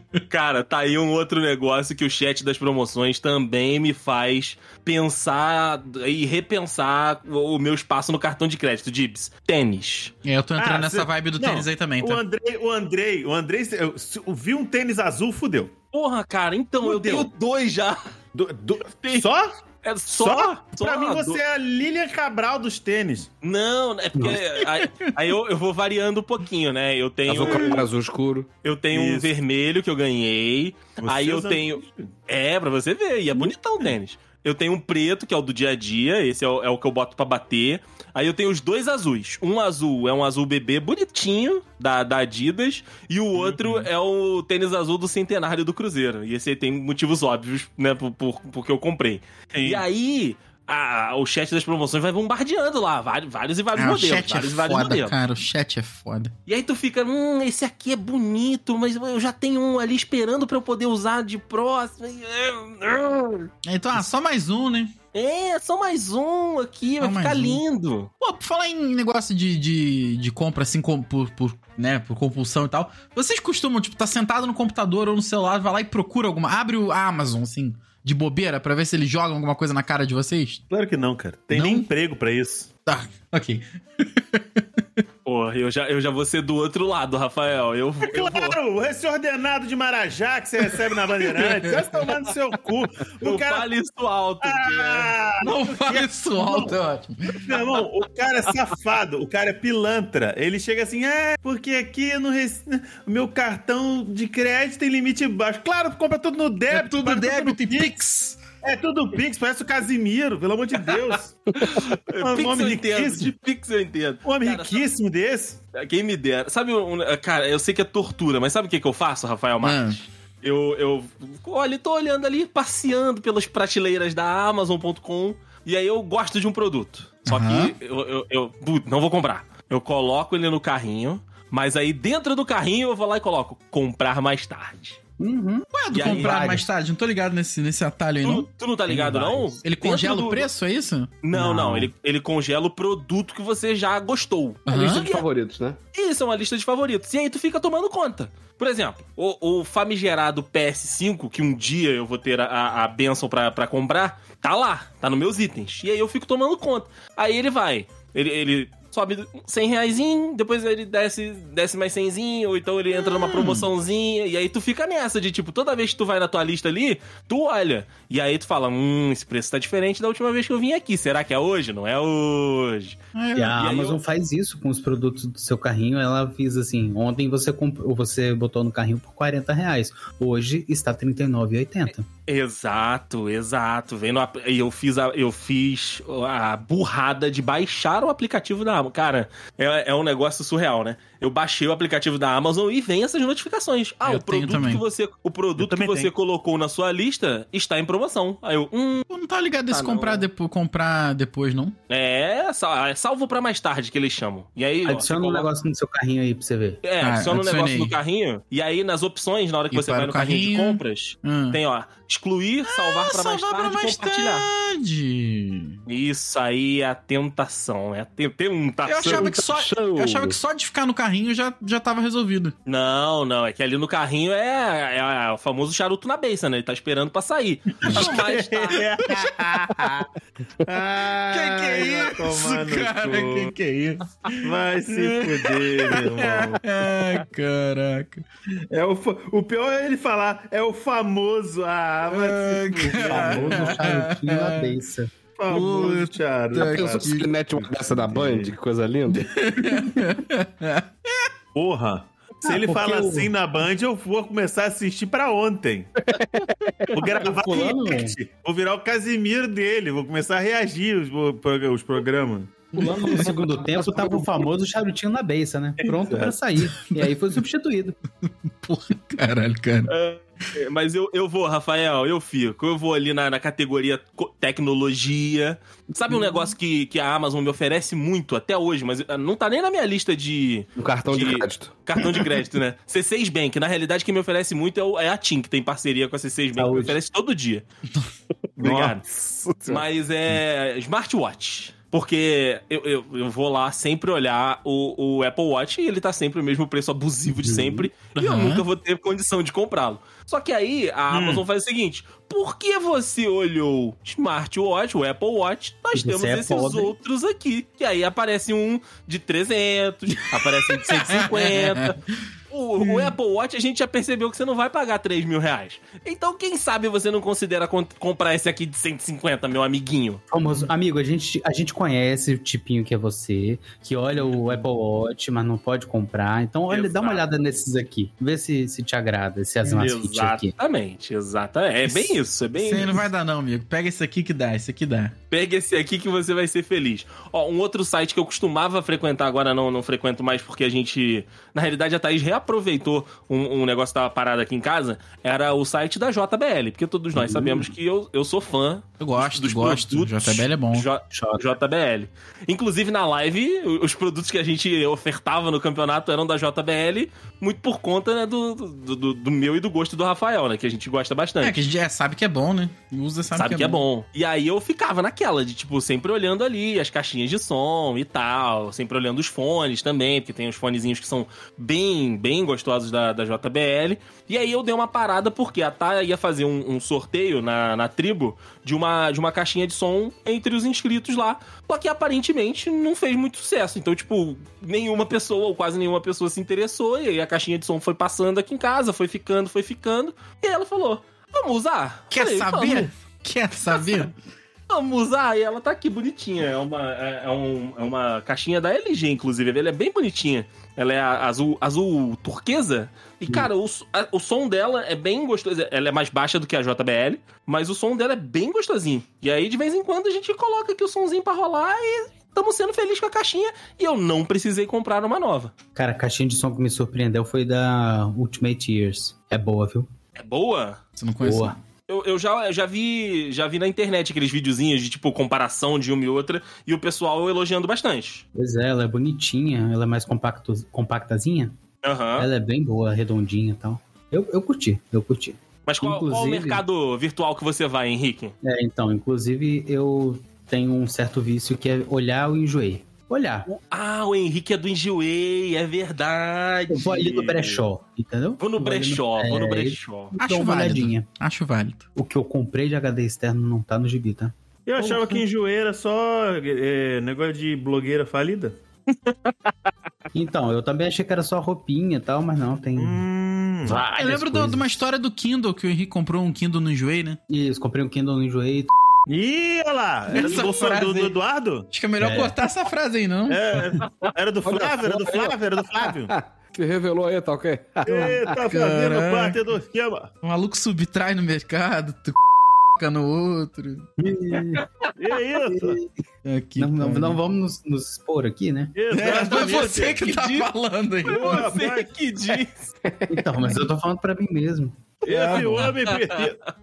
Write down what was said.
Cara, tá aí um outro negócio que o chat das promoções também me faz pensar e repensar o meu espaço no cartão de crédito, Dibs. Tênis. É, eu tô entrando Ah, nessa cê- vibe do Não, tênis aí também, O tá? Andrei, o Andrei, o Andrei, eu, se eu vi um tênis azul, fudeu. Porra, cara, então eu Fudeu. tenho dois já. Do- do- só? É só? só Pra mim, do- você é a Lilian Cabral dos tênis. Não, é porque aí, aí eu, eu vou variando um pouquinho, né? Eu tenho, Azul claro, azul escuro. eu tenho um Isso. vermelho que eu ganhei. Você aí eu usa- tenho. É, pra você ver, e é bonitão o tênis. Eu tenho um preto, que é o do dia a dia, esse é o, é o que eu boto pra bater. Aí eu tenho os dois azuis. Um azul é um azul bebê bonitinho, da, da Adidas, e o outro é o tênis azul do centenário do Cruzeiro. E esse aí tem motivos óbvios, né, por, por, porque eu comprei. E aí, a- o chat das promoções vai bombardeando lá, vários, vários e vários Ah, o modelos. chat é vários e vários foda, modelos. cara. O chat é foda. E aí tu fica, hum, esse aqui é bonito, mas eu já tenho um ali esperando pra eu poder usar de próximo. Então, ah, só mais um, né? É, só mais um aqui, vai Só ficar mais um. lindo. Pô, por falar em negócio de, de, de compra, assim, com- por, por, né, por compulsão e tal, vocês costumam, tipo, tá sentado no computador ou no celular, vai lá e procura alguma. Abre o Amazon, assim, de bobeira, pra ver se eles jogam alguma coisa na cara de vocês? Claro que não, cara. Tem Não? nem emprego pra isso. Tá, ok. Porra, eu já, eu já vou ser do outro lado, Rafael. Eu, vou- eu vou. Claro, esse ordenado de Marajá que você recebe na Bandeirantes, vai tomar no seu cu. O Não cara... fale isso alto. Ah, Não fale isso alto, é ótimo. Meu irmão, o cara é safado, o cara é pilantra. Ele chega assim, é, porque aqui no o meu cartão de crédito tem limite baixo. Claro, compra tudo no É débito. tudo paga débito e no Pix. Pix. É tudo Pix, parece o Casimiro, pelo amor de Deus. Um Pix nome riquíssimo. de Pix eu entendo. Um homem Cara, riquíssimo desse. Quem me dera. Sabe, um- cara, eu sei que é tortura, mas sabe o que, que eu faço, Rafael Marques? Eu, eu, olha, tô olhando ali, passeando pelas prateleiras da Amazon.com, e aí eu gosto de um produto. Só Aham. que eu, eu, eu- putz, não vou comprar. Eu coloco ele no carrinho, mas aí dentro do carrinho eu vou lá e coloco comprar mais tarde. Uhum. Qual é do E aí, comprar vários. mais tarde? Não tô ligado nesse, nesse atalho aí, Tu, não. tu não tá ligado, não? Ele congela do- o preço, é isso? Não, não, Não. ele, ele congela o produto que você já gostou. A Aham. lista de favoritos, né? Isso é uma lista de favoritos. E aí tu fica tomando conta. Por exemplo, o, o famigerado PS5, que um dia eu vou ter a, a, a benção pra, pra comprar, tá lá, tá nos meus itens. E aí eu fico tomando conta. Aí ele vai, ele, ele sobe 100 reais, depois ele desce, desce mais 100, ou então ele entra numa promoçãozinha, e aí tu fica nessa de tipo, toda vez que tu vai na tua lista ali, tu olha. E aí tu fala, hum, esse preço tá diferente da última vez que eu vim aqui. Será que é hoje? Não é hoje. É, E a aí Amazon eu- faz isso com os produtos do seu carrinho. Ela avisa assim: ontem você comprou, você botou no carrinho por 40 reais. Hoje está R$ 39,80. Exato, exato. Vendo a- eu fiz a, eu fiz a burrada de baixar o aplicativo da Amazon. Cara, é, é um negócio surreal, né? Eu baixei o aplicativo da Amazon e vem essas notificações. Ah, Eu o produto que você, o produto que você tenho. colocou na sua lista está em promoção. Aí eu, hum, Pô, não tá ligado desse Ah, não. comprar, depo comprar depois, não? é, é salvo pra mais tarde que eles chamam. E aí, ó, Adiciona você um negócio no seu carrinho aí pra você ver. É, Ah, adiciona um negócio no carrinho e aí nas opções, na hora que E você para vai no carrinho, de carrinho. compras, Hum. tem ó, excluir, salvar pra mais Salvar tarde pra mais compartilhar. tarde. Isso aí é a tentação, é a te- tentação. Eu achava, que só, eu achava que só de ficar no carrinho já, já tava resolvido. Não, não, é que ali no carrinho é, é o famoso charuto na beça, né? Ele tá esperando pra sair. Mas tá. Ah, que que é isso, cara? cu. Que que é isso? Vai se fuder, meu irmão. Ai, caraca. É o, o pior é ele falar, é o famoso. Ah, vai se fuder. Famoso charutinho na beça. Famoso Puta charuto. Já pensou se mete uma dessa da Band? Que coisa linda. Porra. Se Ah, ele fala o- assim na Band, eu vou começar a assistir pra ontem. Vou gravar fulano- react. Vou virar o Casimiro dele. Vou começar a reagir os, os programas. Pulando no segundo tempo, tava o famoso charutinho na beça, né? Pronto pra sair. E aí foi substituído. Porra, caralho, cara. É, Mas eu, eu vou, Rafael, eu fico. Eu vou ali na, na categoria tecnologia. Sabe um negócio que, que a Amazon me oferece muito até hoje, mas eh, não tá nem na minha lista de Um cartão de, De- crédito. cartão de crédito, né? C6 Bank. Na realidade, quem me oferece muito é, o- é a TIM, que tem parceria com a C6 Bank. Me oferece todo dia. Obrigado. Nossa. Mas é smartwatch. Porque eu, eu, eu vou lá sempre olhar o, o Apple Watch e ele tá sempre o mesmo preço abusivo de sempre. E eu Uhum. nunca vou ter condição de comprá-lo. Só que aí a Hum. Amazon faz o seguinte: por que você olhou smartwatch, o Apple Watch? Nós Você temos é esses pobre. outros aqui. E aí aparece um de 300, aparece um de 150. O, o Apple Watch a gente já percebeu que você não vai pagar 3 mil reais. Então, quem sabe você não considera con- comprar esse aqui de 150, meu amiguinho? Famoso, amigo, a gente, a gente conhece o tipinho que é você, que olha o Apple Watch, mas não pode comprar. Então, olha, dá uma olhada nesses aqui. Vê se, se te agrada, esse Asmafit aqui. Exatamente, exatamente. É bem isso, é bem Isso aí isso. não vai dar não, amigo. Pega esse aqui que dá, esse aqui dá. Pega esse aqui que você vai ser feliz. Ó, um outro site que eu costumava frequentar, agora não, não frequento mais porque a gente. Na realidade, a Thaís reaproveitou um, um negócio que tava parado aqui em casa. Era o site da JBL, porque todos nós sabemos que eu, eu sou fã Eu gosto, dos gosto. produtos JBL é bom. J- JBL. Inclusive, na live, os produtos que a gente ofertava no campeonato eram da JBL, muito por conta né, do, do, do- do meu e do gosto do Rafael, né? Que a gente gosta bastante. É, que a gente já sabe que é bom, né? Usa, sabe, Sabe, que, é, bom. E aí eu ficava naquela, de tipo, sempre olhando ali as caixinhas de som e tal, sempre olhando os fones também, porque tem os fonezinhos que são bem, bem gostosos da, da JBL. E aí eu dei uma parada porque a Thay ia fazer um, um sorteio na, na tribo de uma, de uma caixinha de som entre os inscritos lá. Só que aparentemente não fez muito sucesso. Então, tipo, nenhuma pessoa, ou quase nenhuma pessoa se interessou. E aí a caixinha de som foi passando aqui em casa, foi ficando, foi ficando. E aí ela falou: Vamos usar? Quer Falei, saber? "Vamos." Quer saber? Vamos usar, e ela tá aqui bonitinha. É uma, é, é um- é uma caixinha da LG, inclusive. Ela é bem bonitinha. Ela é a- azul, azul turquesa. E, cara, o, a- o som dela é bem gostoso. Ela é mais baixa do que a JBL, mas o som dela é bem gostosinho. E aí, de vez em quando, a gente coloca aqui o somzinho pra rolar e estamos sendo felizes com a caixinha. E eu não precisei comprar uma nova. Cara, a caixinha de som que me surpreendeu foi da Ultimate Years. É boa, viu? É boa? Você não conhece? Boa. Eu, eu já, eu já vi já vi na internet aqueles videozinhos de, tipo, comparação de uma e outra. E o pessoal elogiando bastante. Pois é, ela é bonitinha, ela é mais compacto, compactazinha. Aham. Ela é bem boa, redondinha e tal. Eu, eu curti, eu curti. Mas qual, qual o mercado virtual que você vai, Henrique? É, então, inclusive eu tenho um certo vício que é olhar o enjoei. Olhar. Ah, o Henrique é do Enjoei, é verdade. Eu vou ali no brechó, entendeu? Vou no Vou brechó, vou no é, brechó. Dá Acho válido. olhadinha. Acho válido. O que eu comprei de HD externo não tá no gibi, tá? Eu achava que enjoei era só é, negócio de blogueira falida. Então, eu também achei que era só roupinha e tal, mas não, tem Hum. várias Eu lembro do- de uma história do Kindle, que o Henrique comprou um Kindle no Enjoei, né? Isso, comprei um Kindle no enjoei. Ih, olha lá. Era do, do, do Eduardo? Acho que é melhor É. cortar essa frase aí, não? É, era do Flávio, era do Flávio, era do Flávio. Que revelou aí, tá ok? Eita, fazendo Caraca. parte do esquema. O maluco subtrai no mercado, tu c... no outro. E é isso? Aqui, Não, não, cara. não vamos nos, nos expor aqui, né? É, foi você que tá falando aí. Ô, rapaz, que diz. Então, mas eu tô falando pra mim mesmo. Esse homem precisa.